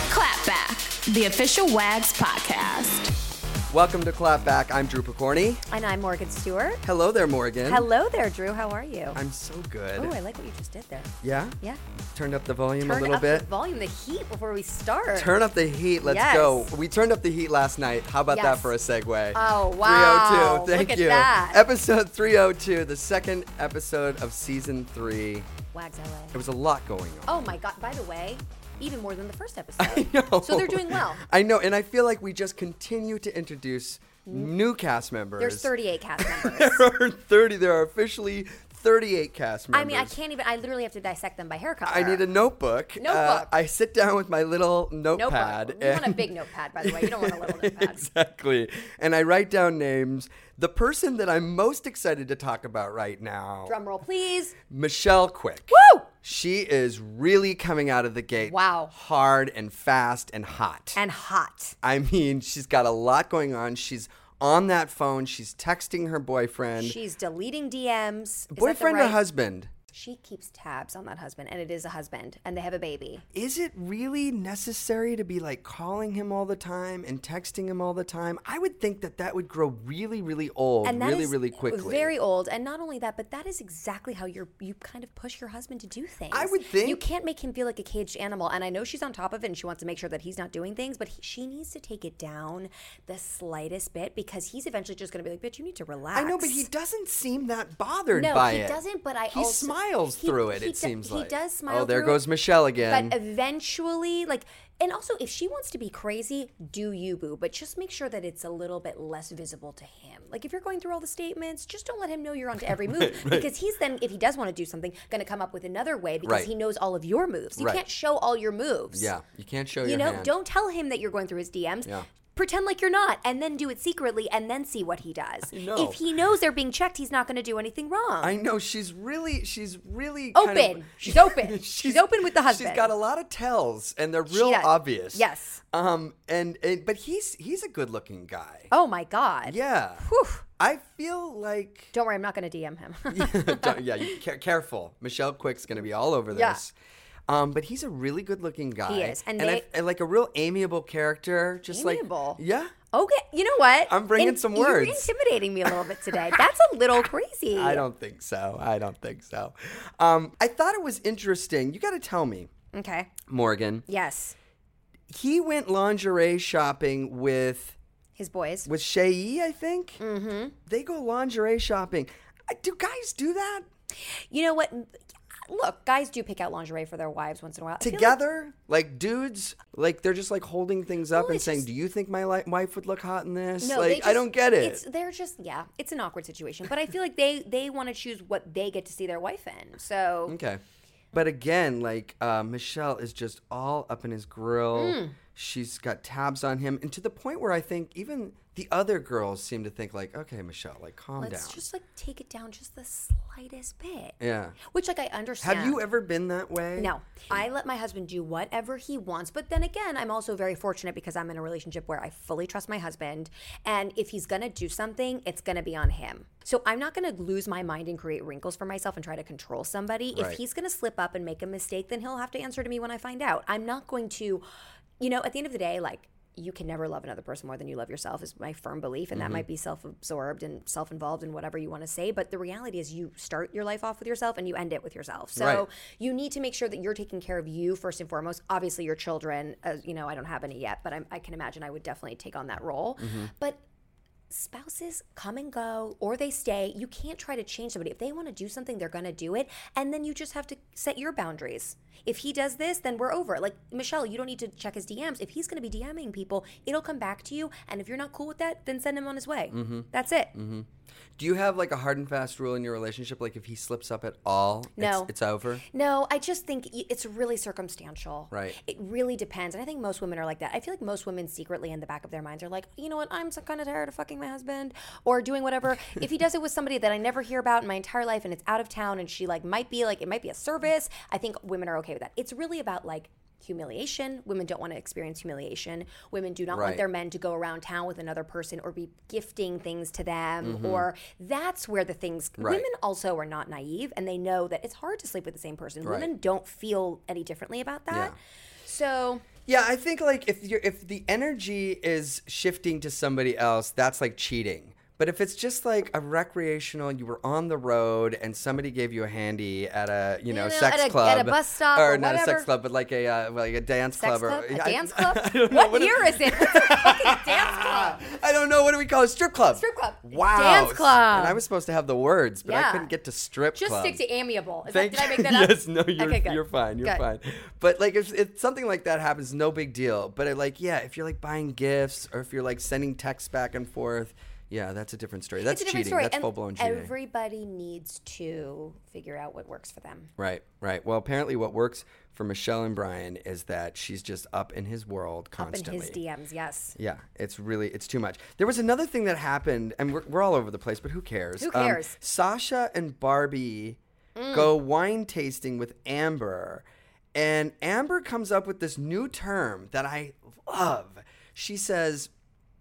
Clapback, the official WAGS podcast. Welcome to Clap Back. I'm Drew Picorni. And I'm Morgan Stewart. Hello there, Morgan. Hello there, Drew. How are you? I'm so good. Oh, I like what you just did there. yeah? Yeah. Turned up the volume Turn a little up bit. the volume, the heat before we start. Turn up the heat. Let's Yes. go. We turned up the heat last night. How about that Yes. for a segue? Oh, wow. 302. Thank Look at you. that. Episode 302, the second episode of season three. Wags There LA. was a lot going on. Oh my God. By the way, even more than the first episode. know. So they're doing well. I know, and I feel like we just continue to introduce new cast members. Mm-hmm. There's 38 cast members. There are 30. There are officially 38 cast members. I mean, I can't even, I literally have to dissect them by hair color. I need a notebook. Uh, Notebook. I sit down with my little notepad. notebook. You want a and- big notepad, by the way. You don't want a little notepad. exactly. And I write down names. The person that I'm most excited to talk about right now, Drum roll, please. Michelle Quick. Woo! She is really coming out of the gate. Wow. Hard and fast and hot. And hot. I mean, she's got a lot going on. She's on that phone. She's texting her boyfriend. She's deleting DMs. Is that the boyfriend or right- husband? She keeps tabs on that husband, and it is a husband, and they have a baby. Is it really necessary to be like calling him all the time and texting him all the time? I would think that that would grow really, really old, and that really, is really quickly. Very old, and not only that, but that is exactly how you're you kind of push your husband to do things. I would you think- can't make him feel like a caged animal. And I know she's on top of it, and she wants to make sure that he's not doing things, but he, she needs to take it down the slightest bit because he's eventually just going to be like, "Bitch, you need to relax." I know, but he doesn't seem that bothered No, by he it. doesn't. But I he also- smiles he- through it. he it do- seems like he does smile. Oh, there through goes it, Michelle again. But eventually, like, and also, if she wants to be crazy, do you boo? But just make sure that it's a little bit less visible to him. Like, if you're going through all the statements, just don't let him know you're onto every move because he's then, if he does want to do something, going to come up with another way because Right. he knows all of your moves. You Right. can't show all your moves. yeah, you can't show You your know, hand. don't tell him that you're going through his DMs. Yeah. Pretend like you're not, and then do it secretly, and then see what he does. know. If he knows they're being checked, he's not going to do anything wrong. I know she's really, she's really Kind Open. of, She's open. She's open with the She's husband. got a lot of tells, and they're real does. obvious. Yes. Um. And, and but he's he's a good-looking guy. oh my God. Yeah. Whew. I feel like Don't worry, I'm not going to DM him. Don't- yeah, you, care, careful. Michelle Quick's going to be all over Yeah. this. Um, but he's a really good-looking guy. He is, and I they- f- and like a real amiable character. Just Amiable? like yeah. Okay, you know what? I'm bringing some You're words. intimidating me a little bit today. That's a little crazy. I don't think so. I don't think so. Um, I thought it was interesting. You got to tell me, Okay. Morgan. Yes, He went lingerie shopping with his boys. with Shay, I think. Mm-hmm. They go lingerie shopping. I- Do guys do that You know what? Look, guys do pick out lingerie for their wives once in a while. I feel like- together? Like, dudes, like they're just like holding things up Well, and it's saying, just- "Do you think my li- wife would look hot in this?" no, like, they I just- don't get it. It's they're just yeah, it's an awkward situation. But I feel like they they want to choose what they get to see their wife in. So Okay. But again, like uh, Michelle is just all up in his grill. Mm. She's got tabs on him, and to the point where I think even the other girls seem to think like, "Okay, Michelle, like calm let's down." just like take it down just the slightest bit. yeah. Which like I understand. Have you ever been that way? No, I let my husband do whatever he wants. But then again, I'm also very fortunate because I'm in a relationship where I fully trust my husband. And if he's going to do something, it's going to be on him. So I'm not going to lose my mind and create wrinkles for myself and try to control somebody. Right. If he's going to slip up and make a mistake, then he'll have to answer to me when I find out. I'm not going to, you know, at the end of the day, like, you can never love another person more than you love yourself is my firm belief and that might be self-absorbed and self-involved and whatever you want to say but the reality is you start your life off with yourself and you end it with yourself so Right. you need to make sure that you're taking care of you first and foremost obviously your children uh, you know i don't have any yet but I'm, i can imagine i would definitely take on that role but spouses come and go or they stay you can't try to change somebody if they want to do something they're going to do it and then you just have to set your boundaries If he does this, then we're over. it. Like Michelle, you don't need to check his DMs. If he's going to be DMing people, it'll come back to you. And if you're not cool with that, then send him on his way. That's it. Do you have like a hard and fast rule in your relationship? Like if he slips up at all, No. it's, it's over. No, I just think y- it's really circumstantial. Right. It really depends. And I think most women are like that. I feel like most women secretly in the back of their minds are like, you know what, I'm so kind of tired of fucking my husband or doing whatever. if he does it with somebody that I never hear about in my entire life and it's out of town and she like might be like, it might be a service, I think women are okay with that. It's really about like, Humiliation. Women don't want to experience humiliation. Women do not Right. want their men to go around town with another person or be gifting things to them. Or that's where the things. Mm-hmm. Right. Women also are not naive and they know that it's hard to sleep with the same person. Right. Women don't feel any differently about that. Yeah. So Yeah, I think like if you're if the energy is shifting to somebody else, that's like cheating. But if it's just like a recreational, you were on the road and somebody gave you a handy at a you know, know, sex at a- at club a bus stop or, or not a sex whatever. club, but like a uh, like a dance sex club or club, a I- dance club. I don't know, what, do- year is it? It's a fucking dance club. I don't know. What do we call it? Strip club. Strip club. Wow. Dance club. And I was supposed to have the words, but I Yeah. couldn't get to strip Just club. stick to amiable. Is Thank that, did I make you. that up? Yes, no, you're, Okay, good. you're fine. You're Good. fine. But like, if, if something like that happens, no big deal. But it, like, yeah, if you're like buying gifts or if you're like sending texts back and forth, yeah, that's a different story. It's That's a different cheating. story. That's and full blown cheating. everybody needs to figure out what works for them. Right, right. Well, apparently, what works for Michelle and Brian is that she's just up in his world constantly. Up in his DMs, yes. Yeah, it's really it's too much. There was another thing that happened, and we're, we're all over the place, but who cares? Who Um, cares? Mm. Sasha and Barbie go wine tasting with Amber, and Amber comes up with this new term that I love. She says,